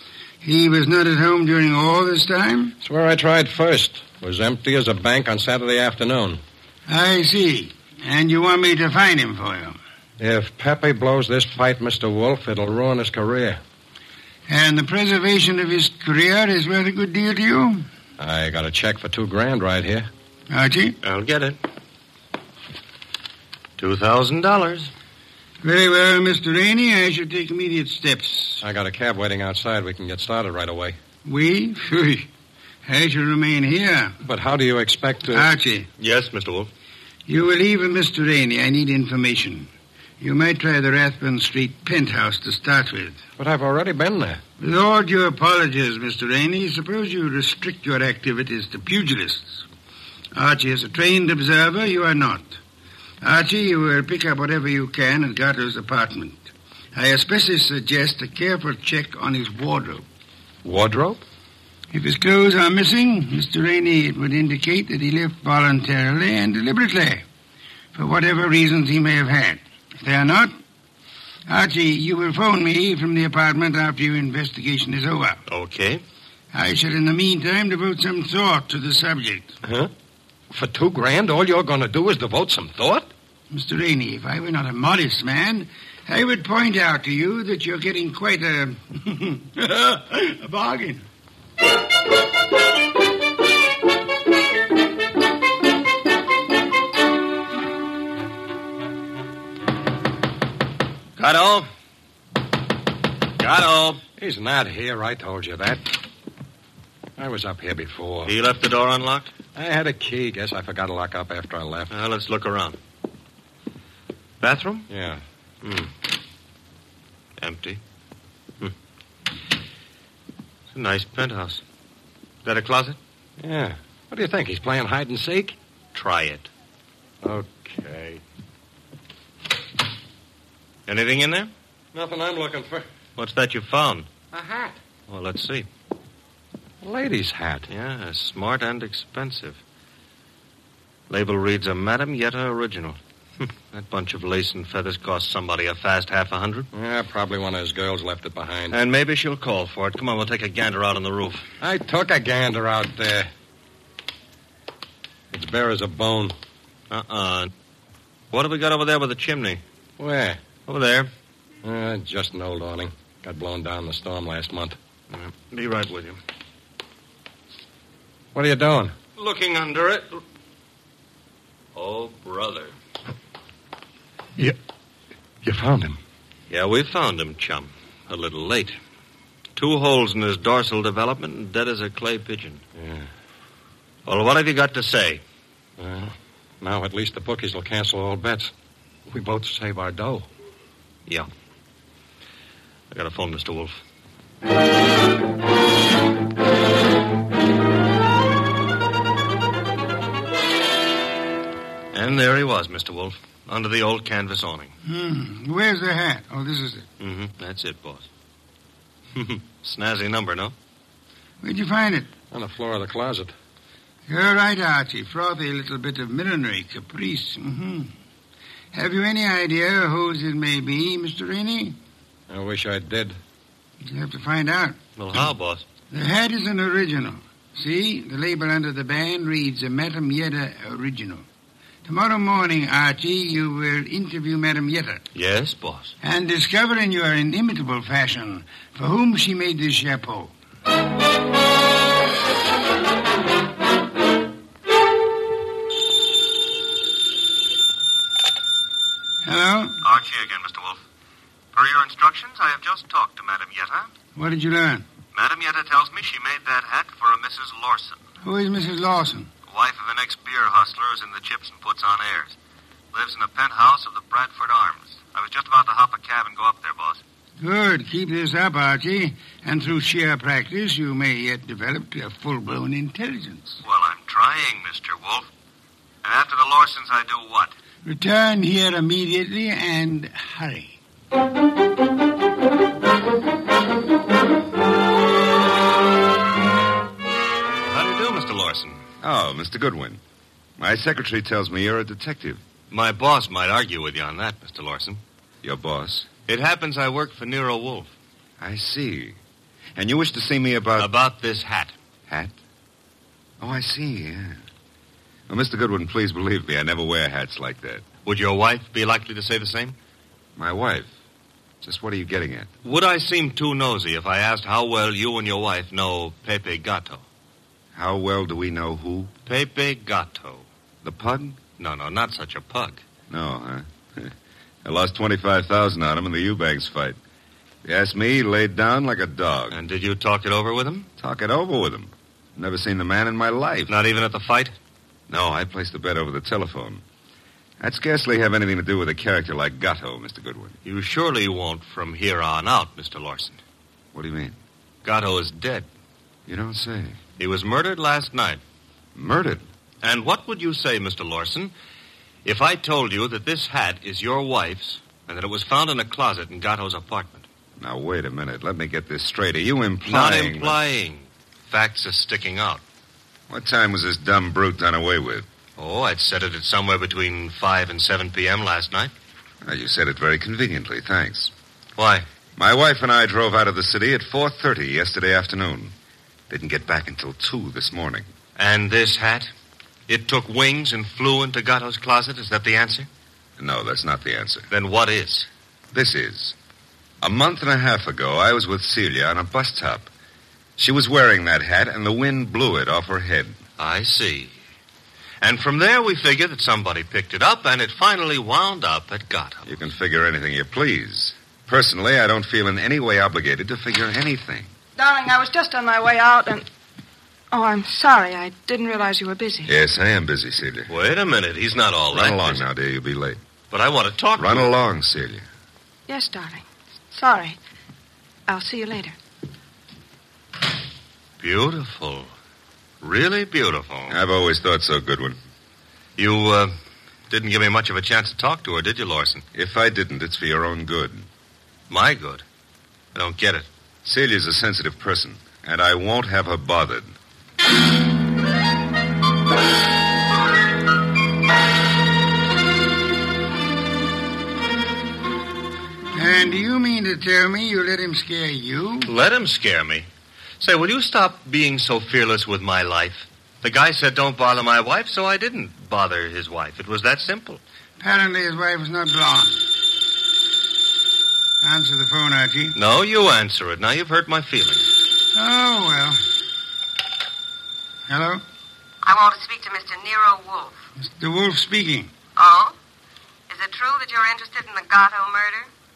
He was not at home during all this time? It's where I tried first. Was empty as a bank on Saturday afternoon. I see. And you want me to find him for you. If Pepe blows this fight, Mr. Wolf, it'll ruin his career. And the preservation of his career is worth a good deal to you, I got a check for two grand right here. Archie? I'll get it. $2,000. Very well, Mr. Rainey. I shall take immediate steps. I got a cab waiting outside. We can get started right away. We? Phew. I shall remain here. But how do you expect to. Ah. Archie, Yes, Mr. Wolf. you will leave with Mr. Rainey. I need information. You might try the Rathbun Street penthouse to start with. But I've already been there. With all due apologies, Mr. Rainey, suppose you restrict your activities to pugilists. Archie is a trained observer. You are not. Archie, you will pick up whatever you can at Gatto's apartment. I especially suggest a careful check on his wardrobe. Wardrobe? If his clothes are missing, Mr. Rainey, it would indicate that he left voluntarily and deliberately, for whatever reasons he may have had. If they are not, Archie, you will phone me from the apartment after your investigation is over. Okay. I shall, in the meantime, devote some thought to the subject. For two grand, all you're going to do is devote some thought? Mr. Rainey, if I were not a modest man, I would point out to you that you're getting quite a, a bargain. Gatto? Gatto? He's not here. I told you that. I was up here before. He left the door unlocked? I had a key. Guess I forgot to lock up after I left. Well, let's look around. Bathroom? Yeah. Hmm. Empty. Hmm. It's a nice penthouse. Is that a closet? Yeah. What do you think? He's playing hide and seek? Try it. Okay. Anything in there? Nothing I'm looking for. What's that you found? A hat. Well, let's see. Lady's hat. Yeah, smart and expensive. Label reads a Madam Yetta original. Hmm, that bunch of lace and feathers cost somebody a fast half a hundred. Yeah, probably one of his girls left it behind. And maybe she'll call for it. Come on, we'll take a gander out on the roof. I took a gander out there. It's bare as a bone. Uh-uh. What have we got over there with the chimney? Where? Over there. Uh, just an old awning. Got blown down in the storm last month. Be right with you. What are you doing? Looking under it. Oh, brother. You found him. Yeah, we found him, chum. A little late. Two holes in his dorsal development and dead as a clay pigeon. Yeah. Well, what have you got to say? Well, now at least the bookies will cancel all bets. We both save our dough. I got to phone Mr. Wolf. And there he was, Mr. Wolf, under the old canvas awning. Hmm. Where's the hat? Oh, this is it. Mm-hmm. That's it, boss. Snazzy number, no? Where'd you find it? On the floor of the closet. You're right, Archie. Frothy little bit of millinery, caprice. hmm Have you any idea whose it may be, Mr. Rainey? I wish I did. You'll have to find out. Well, how, boss? The hat is an original. See, the label under the band reads a Madam Yetta original. Tomorrow morning, Archie, you will interview Madam Yetta Yes, boss. and discover in your inimitable fashion for whom she made this chapeau. Hello? Archie again, Mr. Wolf. Per your instructions, I have just talked to Madam Yetta. What did you learn? Madam Yetta tells me she made that hat for a Mrs. Lawson. Who is Mrs. Lawson? wife of an ex-beer hustler who's in the chips and puts on airs. Lives in a penthouse of the Bradford Arms. I was just about to hop a cab and go up there, boss. Good. Keep this up, Archie, and through sheer practice, you may yet develop to a full-blown intelligence. Well, I'm trying, Mr. Wolf. And after the Larsons, I do what? Return here immediately and hurry. How do you do, Mr. Larson? Oh, Mr. Goodwin. My secretary tells me you're a detective. My boss might argue with you on that, Mr. Larson. Your boss. It happens I work for Nero Wolf. I see. And you wish to see me about. About this hat. hat? Oh, I see, yeah. Well, Mr. Goodwin, please believe me, I never wear hats like that. Would your wife be likely to say the same? My wife. Just what are you getting at? Would I seem too nosy if I asked how well you and your wife know Pepe Gatto? How well do we know who? Pepe Gatto. The pug? No, no, not such a pug. No, huh? I lost 25000 on him in the Eubanks fight. If you ask me, he laid down like a dog. And did you talk it over with him? Talk it over with him. Never seen the man in my life. Not even at the fight? No, I placed the bet over the telephone. I'd scarcely have anything to do with a character like Gatto, Mr. Goodwin. You surely won't from here on out, Mr. Larson. What do you mean? Gatto is dead. You don't say. He was murdered last night. Murdered? And what would you say, Mr. Larson, if I told you that this hat is your wife's and that it was found in a closet in Gatto's apartment? Now, wait a minute. Let me get this straight. Are you Not implying... implying. Facts are sticking out. What time was this dumb brute done away with? Oh, I'd said it at somewhere between 5 and 7 p.m. last night. Now, you said it very conveniently. Thanks. Why? My wife and I drove out of the city at 4.30 yesterday afternoon. Didn't get back until 2 this morning. And this hat? It took wings and flew into Gatto's closet? Is that the answer? No, that's not the answer. Then what is? This is. A month and a half ago, I was with Celia on a bus stop. She was wearing that hat, and the wind blew it off her head. I see. And from there, we figure that somebody picked it up, and it finally wound up at Gotham. You can figure anything you please. Personally, I don't feel in any way obligated to figure anything. Darling, I was just on my way out and. Oh, I'm sorry. I didn't realize you were busy. Yes, I am busy, Celia. Wait a minute. He's not all Run that along busy. now, dear. You'll be late. But I want to talk Run to you. along, Celia. Yes, darling. Sorry. I'll see you later. Beautiful. Really beautiful. I've always thought so, Goodwin. You, uh, didn't give me much of a chance to talk to her, did you, Lawson? If I didn't, it's for your own good. My good. I don't get it. Celia's a sensitive person, and I won't have her bothered. And do you mean to tell me you let him scare you? Let him scare me. Say, will you stop being so fearless with my life? The guy said don't bother my wife, so I didn't bother his wife. It was that simple. Apparently his wife was not blonde. Answer the phone, Archie. No, you answer it. Now you've hurt my feelings. Oh, well. Hello? I want to speak to Mr. Nero Wolf. Mr. Wolf speaking. Oh? Is it true that you're interested in the Gatto murder?